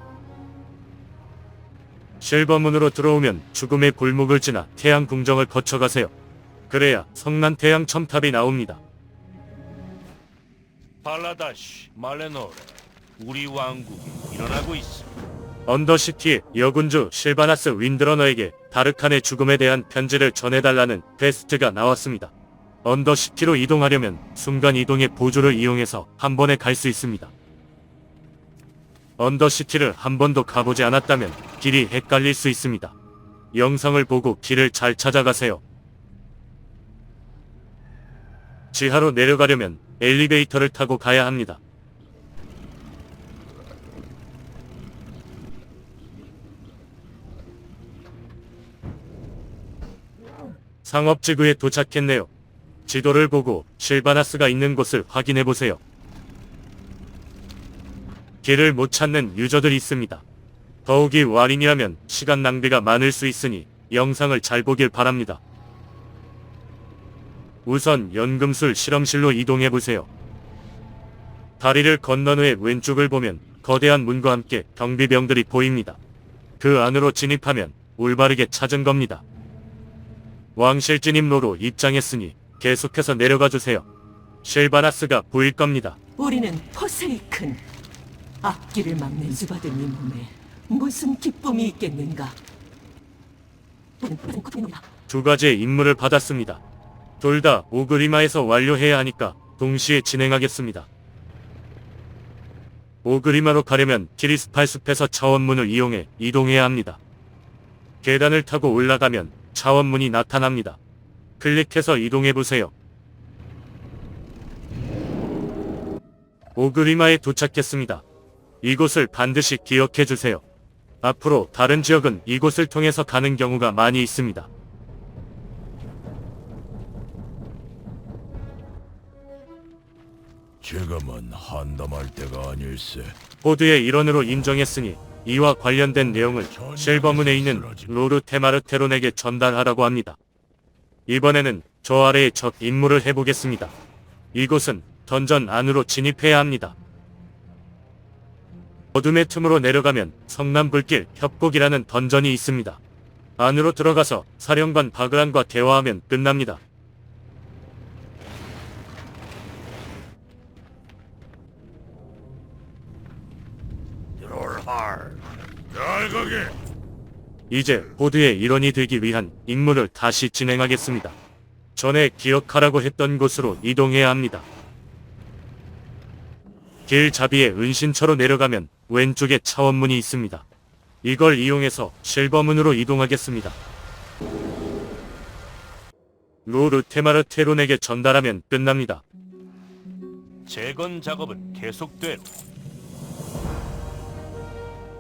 실버문으로 들어오면 죽음의 골목을 지나 태양궁정을 거쳐가세요. 그래야 성난 태양 첨탑이 나옵니다. 발라다시 말레노레 우리 왕국이 일어나고 있어. 언더시티의 여군주 실바나스 윈드러너에게 다르칸의 죽음에 대한 편지를 전해달라는 퀘스트가 나왔습니다. 언더시티로 이동하려면 순간 이동의 보조를 이용해서 한 번에 갈 수 있습니다. 언더시티를 한 번도 가보지 않았다면 길이 헷갈릴 수 있습니다. 영상을 보고 길을 잘 찾아가세요. 지하로 내려가려면 엘리베이터를 타고 가야 합니다. 상업지구에 도착했네요. 지도를 보고 실바나스가 있는 곳을 확인해 보세요. 길을 못 찾는 유저들이 있습니다. 더욱이 와린이라면 시간 낭비가 많을 수 있으니 영상을 잘 보길 바랍니다. 우선 연금술 실험실로 이동해 보세요. 다리를 건넌 후에 왼쪽을 보면 거대한 문과 함께 경비병들이 보입니다. 그 안으로 진입하면 올바르게 찾은 겁니다. 왕실 진입로로 입장했으니 계속해서 내려가 주세요. 실바나스가 보일 겁니다. 우리는 포세이큰 앞길을 막는 수받은 이 몸에 무슨 기쁨이 있겠는가? 두 가지의 임무를 받았습니다. 둘 다 오그리마에서 완료해야 하니까 동시에 진행하겠습니다. 오그리마로 가려면 키리스팔 숲에서 차원문을 이용해 이동해야 합니다. 계단을 타고 올라가면 차원문이 나타납니다. 클릭해서 이동해보세요. 오그리마에 도착했습니다. 이곳을 반드시 기억해주세요. 앞으로 다른 지역은 이곳을 통해서 가는 경우가 많이 있습니다. 제가만 한담할 때가 아닐세. 보드의 일원으로 인정했으니 이와 관련된 내용을 실버문에 있는 로르 테마르테론에게 전달하라고 합니다. 이번에는 저 아래의 첫 임무를 해보겠습니다. 이곳은 던전 안으로 진입해야 합니다. 어둠의 틈으로 내려가면 성남불길 협곡이라는 던전이 있습니다. 안으로 들어가서 사령관 바그란과 대화하면 끝납니다. 잘 가게. 이제 보드의 일원이 되기 위한 임무를 다시 진행하겠습니다. 전에 기억하라고 했던 곳으로 이동해야 합니다. 길잡이의 은신처로 내려가면 왼쪽에 차원문이 있습니다. 이걸 이용해서 실버문으로 이동하겠습니다. 로르 테마르 테론에게 전달하면 끝납니다. 재건 작업은 계속